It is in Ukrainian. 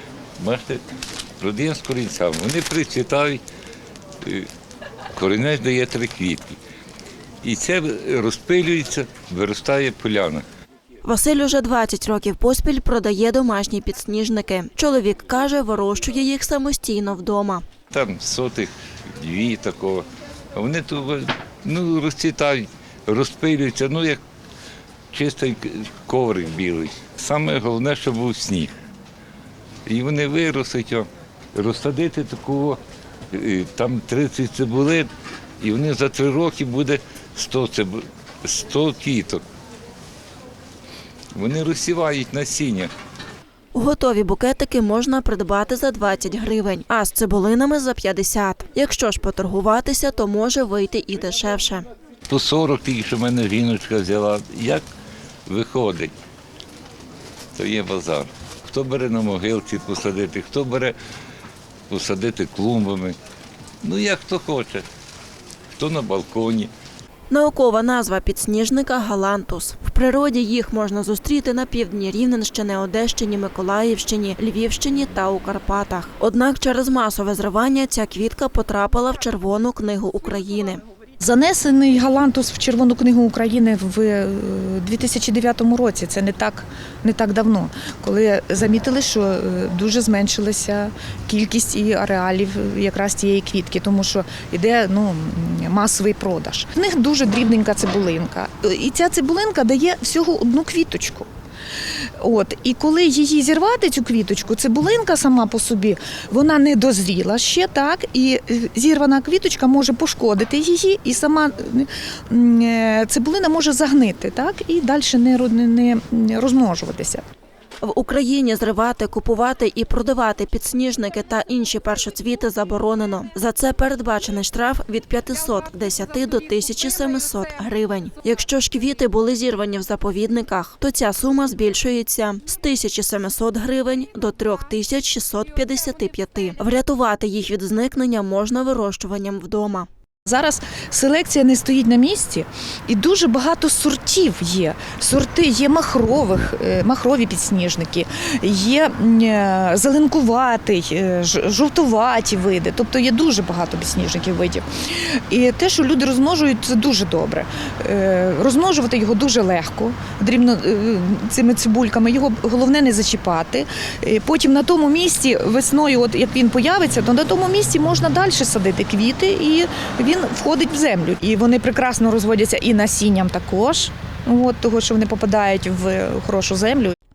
Бачите, родина з корінцями. Вони прицвітають, е, корінець дає три квітки. І це розпилюється, виростає поляна. Василь уже 20 років поспіль продає домашні підсніжники. Чоловік каже, вирощує їх самостійно вдома. Там сотих, дві такого. А вони тут ну, розцвітають, розпилюються, ну як чистий коврик білий. Саме головне, щоб був сніг. І вони виростуть, розсадити такого, е, там 30 цибулин, і вони за три роки буде 100, цибу... 100 квіток. Вони розсівають насіння. Готові букетики можна придбати за 20 гривень, а з цибулинами за 50. Якщо ж поторгуватися, то може вийти і дешевше. По 40 тільки що мене жіночка взяла. Як виходить, то є базар. Хто бере на могилці посадити, хто бере посадити клумбами. Ну як хто хоче, хто на балконі. Наукова назва підсніжника галантус. В природі їх можна зустріти на півдні Рівненщини, Одещині, Миколаївщині, Львівщині та у Карпатах. Однак через масове зривання ця квітка потрапила в Червону книгу України. Занесений галантус в Червону книгу України в е, 2009 році. Це не так, не так давно, коли замітили, що е, дуже зменшилася кількість і ареалів якраз цієї квітки, тому що йде ну, масовий продаж. В них дуже дрібненька цибулинка. І ця цибулинка дає всього одну квіточку. От і коли її зірвати, цю квіточку, цибулинка сама по собі вона не дозріла ще так, і зірвана квіточка може пошкодити її, і сама е, цибулина може загнити, так і далі не розмножуватися. В Україні зривати, купувати і продавати підсніжники та інші першоцвіти заборонено. За це передбачений штраф від 510 до 1700 гривень. Якщо ж квіти були зірвані в заповідниках, то ця сума збільшується з 1700 гривень до 3655. Врятувати їх від зникнення можна вирощуванням вдома. Зараз селекція не стоїть на місці, і дуже багато сортів є. Сорти є махрових, е, махрові підсніжники, є е, зеленкуватий, е, жовтуваті види. Тобто є дуже багато підсніжників видів. І те, що люди розмножують, це дуже добре. Розмножувати його дуже легко, дрібно цими цибульками. Його головне не зачіпати. Потім на тому місці весною, от як він появиться, то на тому місці можна далі садити квіти, і він входить в землю. І вони прекрасно розводяться і насінням також. От того, що вони попадають в хорошу землю.